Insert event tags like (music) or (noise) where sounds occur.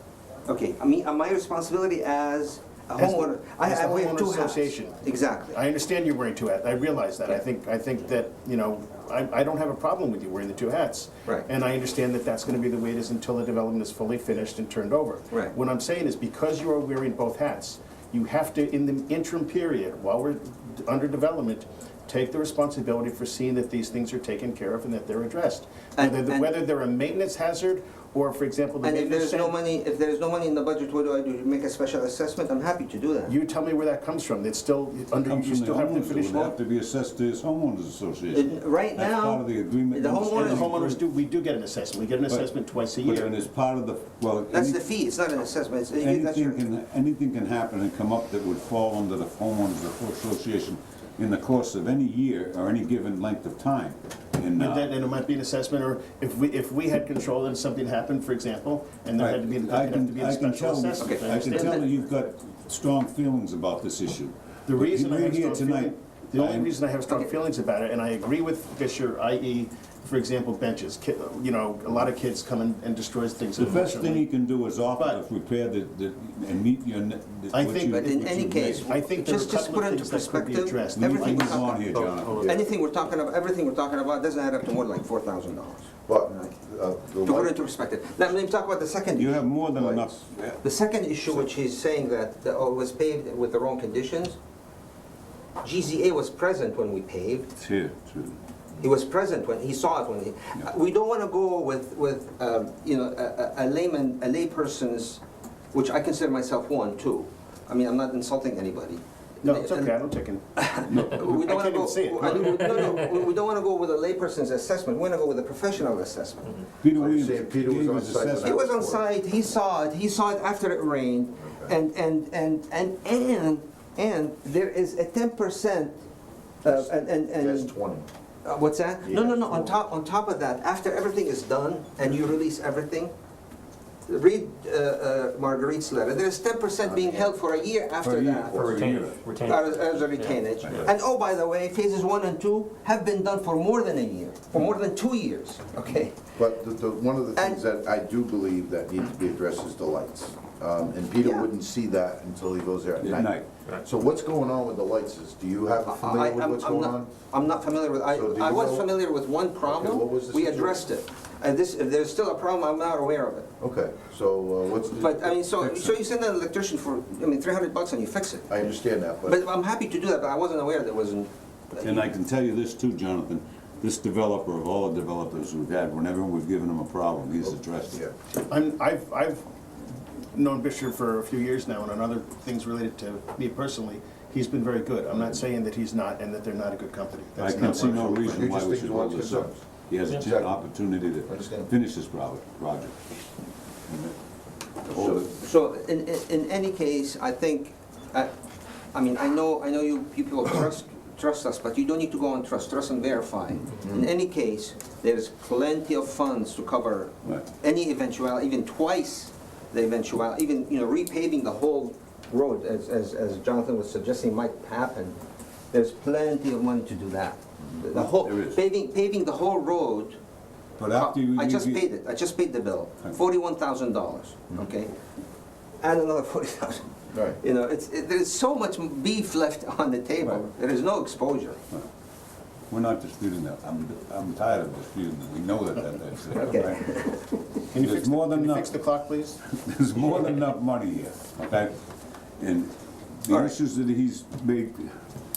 Okay, I mean, uh, my responsibility as a As the- homeowner, I, as I the we have two homeowner hats. association. Exactly. I understand you're wearing two hats, I realize that, I Yeah. think, I think that, you know, I, I don't have a problem with you wearing the two hats. Right. And I understand that that's gonna be the way it is until the development is fully finished and turned over. Right. What I'm saying is, because you are wearing both hats, you have to, in the interim period, while we're d- under development, take the responsibility for seeing that these things are taken care of and that they're addressed. And- Whether, the- and- whether they're a maintenance hazard, or for example, the And if maintenance. there's no center- money, if there's no money in the budget, what do I do? Make a special assessment? I'm happy to do that. You tell me where that comes from, it's still under, Comes you from the still have to homeowners, it finish. would have to be assessed to his homeowners association. Uh, right That's now, part of the agreement. the with homeowners- The every group. homeowners do, we do get an assessment, we get an assessment twice a But then year. it's part of the, well. That's any- the fee, it's not an assessment, it's, you- that's your, Anything can, anything can happen and come up that would fall under the homeowners association in the course of any year or any given length of time. And And, then, uh, and it might be an assessment, or if we, if we had control and something happened, for example, and there had to be, I there'd have to can, be a I can special tell, assessment. I I can understand tell that. that you've got strong feelings about this issue. The But reason I you're have here strong feelings, tonight, the only I'm- reason I have strong Okay. feelings about it, and I agree with Fisher, i.e., for example, benches, Ki- you know, a lot of kids come and and destroys things. The best thing unfortunately. he can do is offer But- to repair the, the, and meet your. ne- the- I what think- you- But in what any you case, made. I think there are a Just- just couple put of into things that could be perspective, addressed. We need everything to was move on up- here, oh, Jonathan. oh, anything we're talking about, everything we're talking about doesn't add up to more than like four thousand dollars. But uh, the To put one, into perspective. Now, let me talk about the oh. second You issue. have more than enough. The second issue, which he's saying that the- oh, it was paved with the wrong conditions, GZA was present when we paved. It's here, too. He was present when, he saw it when he, Yeah. we don't want to go with, with, um, you know, a- a a layman, a layperson's, which I consider myself one, too. I mean, I'm not insulting anybody. No, it's okay, I don't take it. We I don't want to can't even go, see it. I- we- no, no, we- we don't want to go with a layperson's assessment, we want to go with a professional assessment. Peter Are you Williams. saying Peter was gave on his site when assessment. He was on Sure. site, he saw it, he saw it after it rained, and, and, and, and, and, and there is a ten percent, uh, and, and, that's and, 20. uh, what's that? No, no, no, on Yeah. top, on top of that, after everything is done and you release everything, read, uh, uh, Marguerite's letter, there's ten percent being held for a year For after a year. that. For a Retain- year. retain- As, as a retainage. Yeah. And oh, by the way, phases one and two have been done for more than a year, for more than two years, okay? But the, the, one of the things that I do believe that needs to be addressed is the lights. Um, and Peter Yeah. wouldn't see that until he goes there at At night. night. Right. So what's going on with the lights is, do you have a I- familiar with I'm- what's I'm going not- on? I'm not familiar with, I, So do I you was know- familiar with one what problem, was the we situation? addressed it. And this, if there's still a problem, I'm not aware of it. Okay, so uh, what's the? But, I mean, so, so you send an electrician for, I mean, three hundred bucks and you fix it. I understand that, but. But I'm happy to do that, but I wasn't aware there wasn't. And I can tell you this too, Jonathan, this developer of all the developers we've had, whenever we've given him a problem, he's addressed Oh, Yeah. it. I'm, I've, I've known Bishop for a few years now, and on other things related to me personally, he's been very good. I'm not saying that he's not, and that they're not a good company. I That's can not see what- no reason You why just we think should you hold want this to up. He has a Exactly. chance- opportunity to Understand. finish this prob- project. Hold it. So in, in- in any case, I think, I, I mean, I know, I know you you people (coughs) trust, trust us, but you don't need to go on trust, trust and verify. Mm-hmm. In any case, there's plenty of funds to cover Right. any eventuality, even twice the eventuality, even, you know, repaving the whole road, as, as as Jonathan was suggesting might happen. There's plenty of money to do that. The- The whole, Mm-hmm. There is. paving, paving the whole road, But after you. I just you- paid it, I just paid the bill, Okay. Mm-hmm. forty-one thousand dollars, okay? Add another (laughs) forty thousand. Right. You know, it's, it- there's so much beef left (laughs) on the table, Right. there is no exposure. We're not disputing that. I'm, I'm tired of disputing it. We know that, that, that's it. Okay. right? Can you fix There's the- more than Can you enough. fix the clock, please? There's more than enough money here, okay? And All the right. issues that he's made,